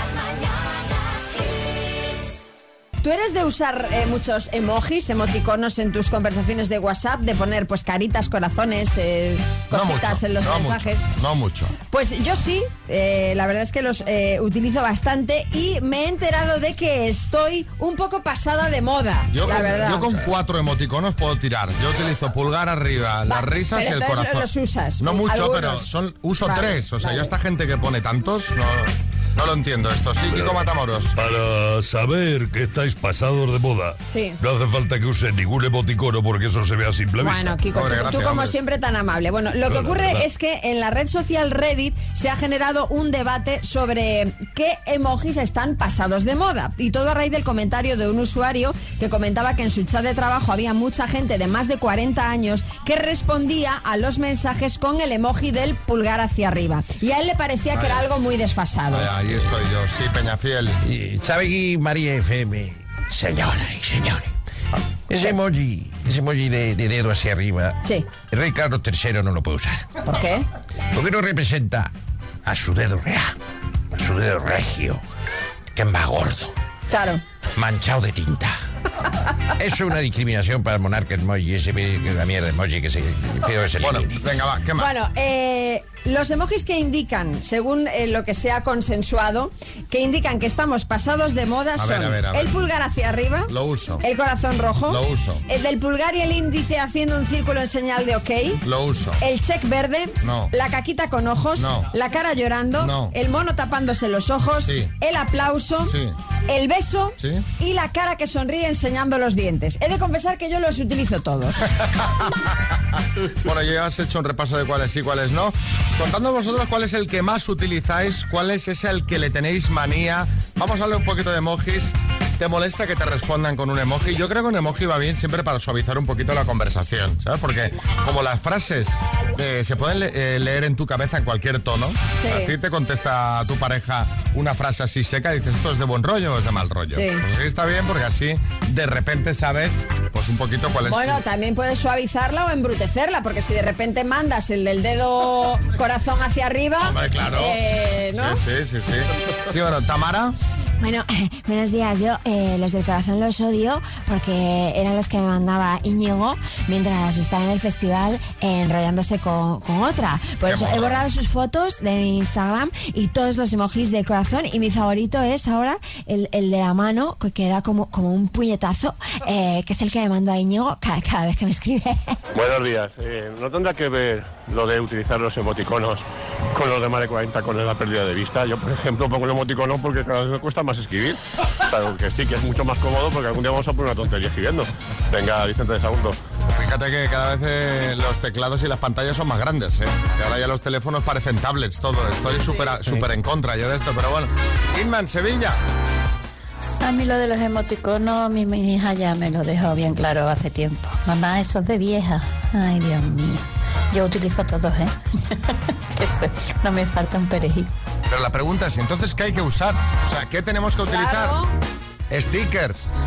¿Tú eres de usar eh, muchos emojis, emoticonos en tus conversaciones de WhatsApp? De poner pues caritas, corazones, eh, No cositas mucho, en los no mensajes. mucho, no mucho. Pues yo sí, eh, la verdad es que los eh, utilizo bastante y me he enterado de que estoy un poco pasada de moda, Yo la con, verdad. yo con cuatro emoticonos puedo tirar. Yo utilizo pulgar arriba, las risas y pero el entonces corazón. los usas, No un- mucho, algunos. pero son uso Vale, tres. O sea, vale. yo esta gente que pone tantos, no, no lo entiendo esto. Sí, Kiko Matamoros. Para saber que estáis pasados de moda, Sí. no hace falta que uses ningún emoticono porque eso se ve a simple Bueno, Kiko, Pobre, tú- tú, gracias, como hombre. siempre tan amable. Bueno, lo que Claro, ocurre claro. es que en la red social Reddit se ha generado un debate sobre qué emojis están pasados de moda. Y todo a raíz del comentario de un usuario que comentaba que en su chat de trabajo había mucha gente de más de 40 años que respondía a los mensajes con el emoji del pulgar hacia arriba. Y a él le parecía que era algo muy desfasado. Vaya, ahí estoy yo, sí, Peñafiel. Y Xavi y Eh, María FM, señoras y señores. Ah. Ese emoji, ese emoji de, de dedo hacia arriba, Sí. el rey Carlos III no lo puede usar. ¿Por qué? Porque no representa a su dedo real, a su dedo regio, que es más gordo, Claro. manchado de tinta. Es una discriminación para el monarca emoji, ese pe- que la mierda de emoji que se que pido que se Bueno, elimine. venga, va, ¿qué más? Bueno, eh, los emojis que indican, según eh, lo que se ha consensuado, que indican que estamos pasados de moda A son ver, a ver, a ver. el pulgar hacia arriba, Lo uso. el corazón rojo, Lo uso. el del pulgar y el índice haciendo un círculo en señal de ok. Lo uso. El check verde, No. la caquita con ojos, No. la cara llorando, No. el mono tapándose los ojos, Sí. el aplauso, Sí. el beso Sí. y la cara que sonríe enseñando los dientes. He de confesar que yo los utilizo todos. Bueno, ya has hecho un repaso de cuáles sí, cuáles no. Contadnos vosotros cuál es el que más utilizáis, cuál es ese al que le tenéis manía. Vamos a hablar un poquito de emojis. ¿Te molesta que te respondan con un emoji? Yo creo que un emoji va bien siempre para suavizar un poquito la conversación, ¿sabes? Porque como las frases eh, se pueden le- eh, leer en tu cabeza en cualquier tono, Sí. a ti te contesta tu pareja una frase así seca y dices, ¿esto es de buen rollo o es de mal rollo? Sí. Pues sí, está bien porque así de repente sabes pues un poquito cuál es... Bueno, también puedes suavizarla o embrutecerla, porque si de repente mandas el del dedo corazón hacia arriba, Hombre, claro. eh, ¿no? Sí, sí, sí, sí. Sí, bueno, Tamara. Bueno, buenos días. Yo eh, los del corazón los odio porque eran los que me mandaba Íñigo mientras estaba en el festival eh, enrollándose con, con otra. Por Qué eso he mono. borrado sus fotos de mi Instagram y todos los emojis de corazón. Y mi favorito es ahora el, el de la mano que- que da como, como un puñetazo, eh, que es el que me mando a Íñigo cada, cada vez que me escribe. Buenos días. Eh, ¿No tendrá que ver lo de utilizar los emoticonos con los de más de 40 con la pérdida de vista? Yo, por ejemplo, pongo el emoticono porque cada vez me cuesta más escribir. Claro que sí, que es mucho más cómodo porque algún día vamos a poner una tontería escribiendo. Venga, Vicente de Sagunto. Fíjate que cada vez eh, los teclados y las pantallas son más grandes, ¿eh? Y ahora ya los teléfonos parecen tablets, todo. Estoy súper a- súper en contra yo de esto, pero bueno. Inman, Sevilla. A mí lo de los emoticonos, mi, mi hija ya me lo dejó bien claro hace tiempo. Mamá, eso es de vieja. Ay, Dios mío. Yo utilizo todos, ¿eh? que sé, no me falta un perejil. Pero la pregunta es, entonces, ¿qué hay que usar? O sea, ¿qué tenemos que utilizar? Claro. Stickers.